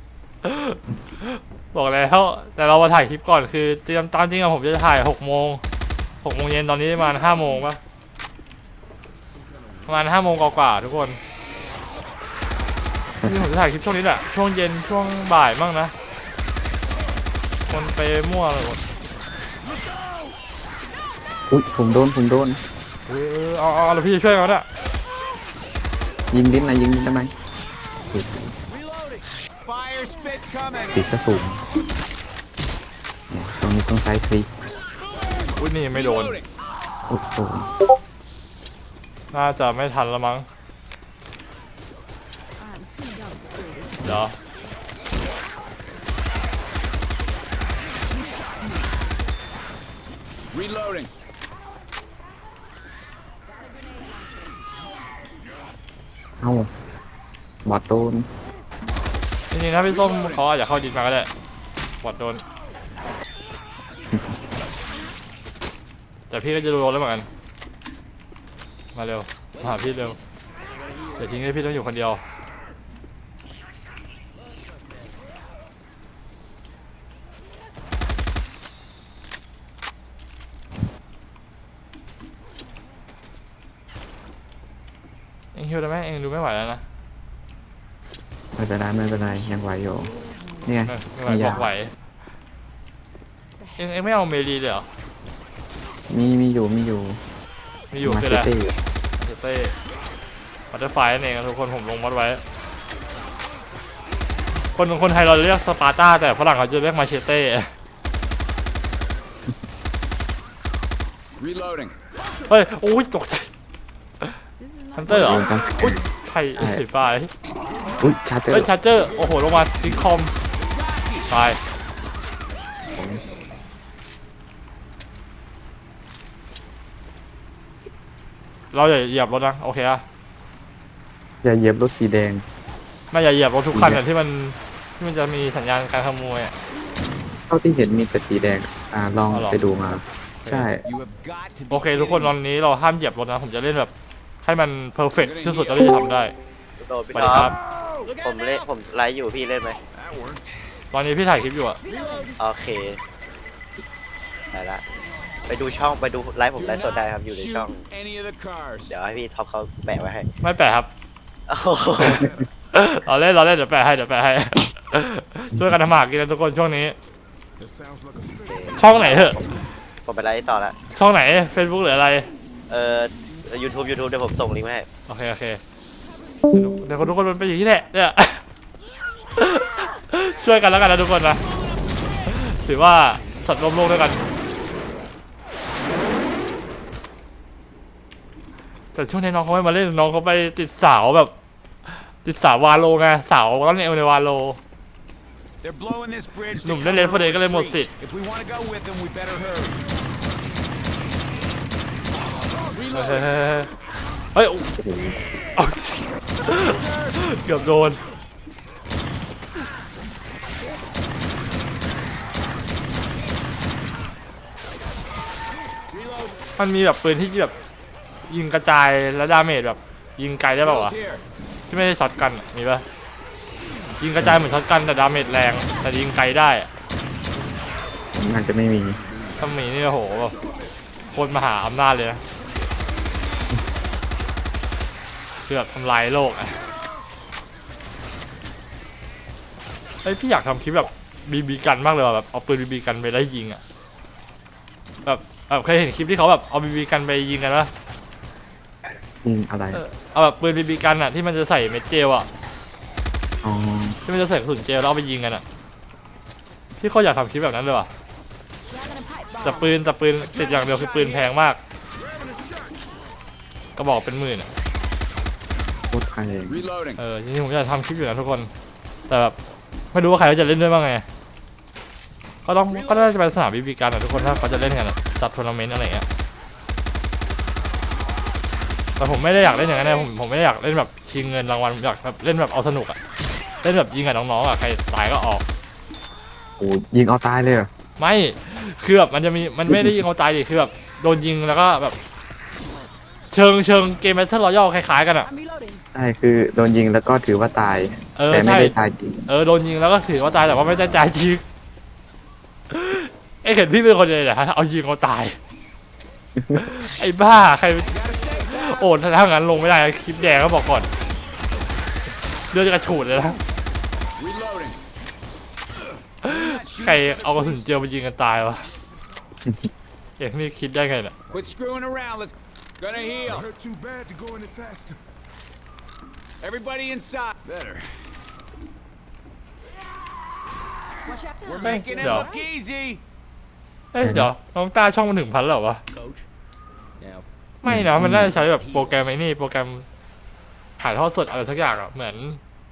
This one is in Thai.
บอกแล้วแต่เรามาถ่ายคลิปก่อนคือเตรียมตามจริงอะผมจะถ่ายหกโมงหกโมงเย็นตอนนี้ประมาณห้าโมงปะประมาณห้าโมงกว่าๆทุกคน ที่ผมจะถ่ายคลิปช่วงนี้แหละ ช่วงเย็นช่วงบ่ายมั่งนะ คนไปมั่วเลยหมดอุ้ยผมโดนผมโดนเออเอาเอาเอาแล้วพี่จะช่วยเขาเนี่ยยิงดิ้นนะยิงดิ้นได้ไหมอุ้ย Reloading. Fire spit coming. ติดกระสุนเนี่ยตรงนี้ต้องใช้ทริกอุ้ยนี่ไม่โดน Reloading. โอ้โหน่าจะไม่ทันละมั้ง เดี๋ยว Reloading. เอ้าบอดโดนจริงๆถ้าพี่ส้มเขาอาจจะเข้าดินมาก็ได้บอดโดน แต่พี่ก็จะโดนแล้วเหมือนกัน มาเร็ว มาหาพี่เร็วเดี๋ยวทิ้งให้พี่ต้องอยู่คนเดียว ฮิวได้ไหมเองดูไม่ไหวแล้วนะไม่เป็นไรไม่เป็นไรยังไหวอยู่เนี่ยเออไม่ไหวมีบยาอกไหวเองเองไม่เอาเมลีเลยเหรอมีมีอยู่มีอยู่มีอยู่คือเชอะไรเต้เเต้บัตเตอร์ไฟนั่นเองครับทุกคนผมลงมัดไว้ คนคนไทยเราเรียกสปาร์ต้าแต่ฝรั่งเขาจะเรียกมาเชเต้ Reloading. เฮ้ยโอ้ยตกใจ ฮันเตอร์เหรอโดนกันอุ้ยใครเสียไปอุ้ยชาร์เจอเฮ้ยร์ชาร์เจอร์ โอ้โห ลงมาซิคอมตายเราอย่าเหยียบรถนะ โอเคอะอย่าเหยียบรถสีแดง ไม่อย่าเหยียบรถทุกคันอะที่มันที่มันจะมีสัญญาณการขโมยอะ เท่าที่เห็นมีแต่สีแดง อ่าลองอ๋อเหรอ ไปดูมา ใช่ You have got to be โอเค ทุกคนตอนนี้เราห้ามเหยียบรถนะ ผมจะเล่นแบบ ให้มันเพอร์เฟกที่สุดเท่าที่จะทำได้โดนพี่สวัสท็ดีอครัปบผมเล่นผมไลฟ์อยู่พี่เล่นไหม That works. ตอนนี้พี่ถ่ายคลิปอยู่อะโอเคได้ละไปดูช่องไปดูไลฟ์ผมไลฟ์สดได้ครับอยู่ในช่อง shoot any of the cars. เดี๋ยวให้พี่ท็อปเขาแปะไว้ให้ไม่แปะครับ โอ้โหเราเล่นเราเล่นเดี๋ยวแปะให้เดี๋ยวแปะให้ ช่วยกันทำหมากกินนะทุกคนช่วงนี้ That sounds like a spin. ช่องไหนเหอะผมไปไลฟ์ต่อละช่องไหน Facebook หรืออะไร เอ่อ YouTube YouTube เดี๋ยวผมส่งลิงก์มาให้โอเคโอเคเดี๋ยวคนทุกคนมันเป็นอย่างนี้แหละเนี่ย ช่วยกันแล้วกันนะทุกคนนะถือว่าสัตว์ร่วมโลกด้วยกัน แต่ช่วงนี้น้องเขาไม่มาเล่นน้องเขาไปติดสาวแบบ ติดสาววาโลไงสาวร้อนเอวในวาโล They're blowing this bridge. to หนุ่มเล่นเลน counter ฟอร์เดย์ก็เลยหมด retreat. สิทธิ์ เฮ้ยเฮ้ยเฮ้ยเกือบโดนมันมีแบบปืนที่แบบยิงกระจายแล้วดาเมจแบบ ยิงไกลได้ป่าวะที่ไม่ได้ช็อตกันมีปะยิงกระจายเหมือนช็อตกันแต่ดาเมจแรง แต่ยิงไกลได้อะมันาจจะไม่มีถ้ามีนี่โอ้โหแบบโคตรมหาอำนาจเลยนะ คือแบบทำลายโลกอะเฮ้ยพี่อยากทำคลิปแบบบีบีกันมากเลยว่ะแบบเอาปืนบีบีกันไปไล่ยิงอะแบบแบบเคยเห็นคลิปที่เขาแบบเอาบีบีกันไปยิงกันปะอืมอะไร เออเอาแบบปืนบีบีกันอะที่มันจะใส่เม็ดเจลอะอ๋อ ที่มันจะใส่กระสุนเจลแล้วเอาไปยิงกันอะพี่ก็อยากทำคลิปแบบนั้นเลยว่ะแต่ปืนแต่ปืนติดอย่างเดียวคือปืนแพงมากกระบอกเป็นหมื่นอะโคตรแพง Reloading. เออจริงๆผมอยากทำคลิปอยู่นะทุกคน แต่แบบไม่รู้ว่าใครเขาจะเล่นด้วยบ้างไง ก็ต้องก็น่าจะเป็นสนามบีบีกันอะทุกคนถ้าเขาจะเล่นกันอะจัดทัวร์นาเมนต์อะไรอย่างเงี้ย แต่ผมไม่ได้อยากเล่นอย่างนั้นนะผมผมไม่ได้อยากเล่นแบบชิงเงินรางวัลผมอยากแบบเล่นแบบเอาสนุกอะเล่นแบบยิงกับน้องๆอะใครตายก็ออก โอ้ยิงเอาตายเลยเหรอไม่คือแบบมันจะมีมันไม่ได้ยิงเอาตายดิคือแบบโดนยิงแล้วก็แบบ เชิงเชิงเกมแบทเทิลรอยัลคล้ายๆกันอะ I'm reloading. ใช่คือโดนยิงแล้วก็ถือว่าตาย เออแต่ไม่ใช่ ได้ตายจริงเออโดนยิงแล้วก็ถือว่าตายแต่ว่าไม่ได้ตายจริงไอ้เห็นพี่เป็นคนเลยเหรอเอายิงเขาตาย ไอ้บ้าใคร โอ้ถ้างั้นลงไม่ได้คลิปแดงก็บอกก่อนเลือดจะกระฉูดเลยนะ Reloading. ใครเอากระสุนเจียวไปยิงกันตายวะ อย่างนี้คิดได้ไงเนี่ย Quit screwing around. Let's gonna It heal. hurt too bad to go any faster. Everybody inside. Better. Watch out. We're Hey, making it no. look easy. เอ้ยเดี๋ยวน้องต้าช่องมันถึงพันแล้วเหรอวะไม่นะมันน่าจะใช้แบบโปรแกรมไอ้นี่ โปรแกรมถ่ายทอดสดอะไรสักอย่างอะเหมือน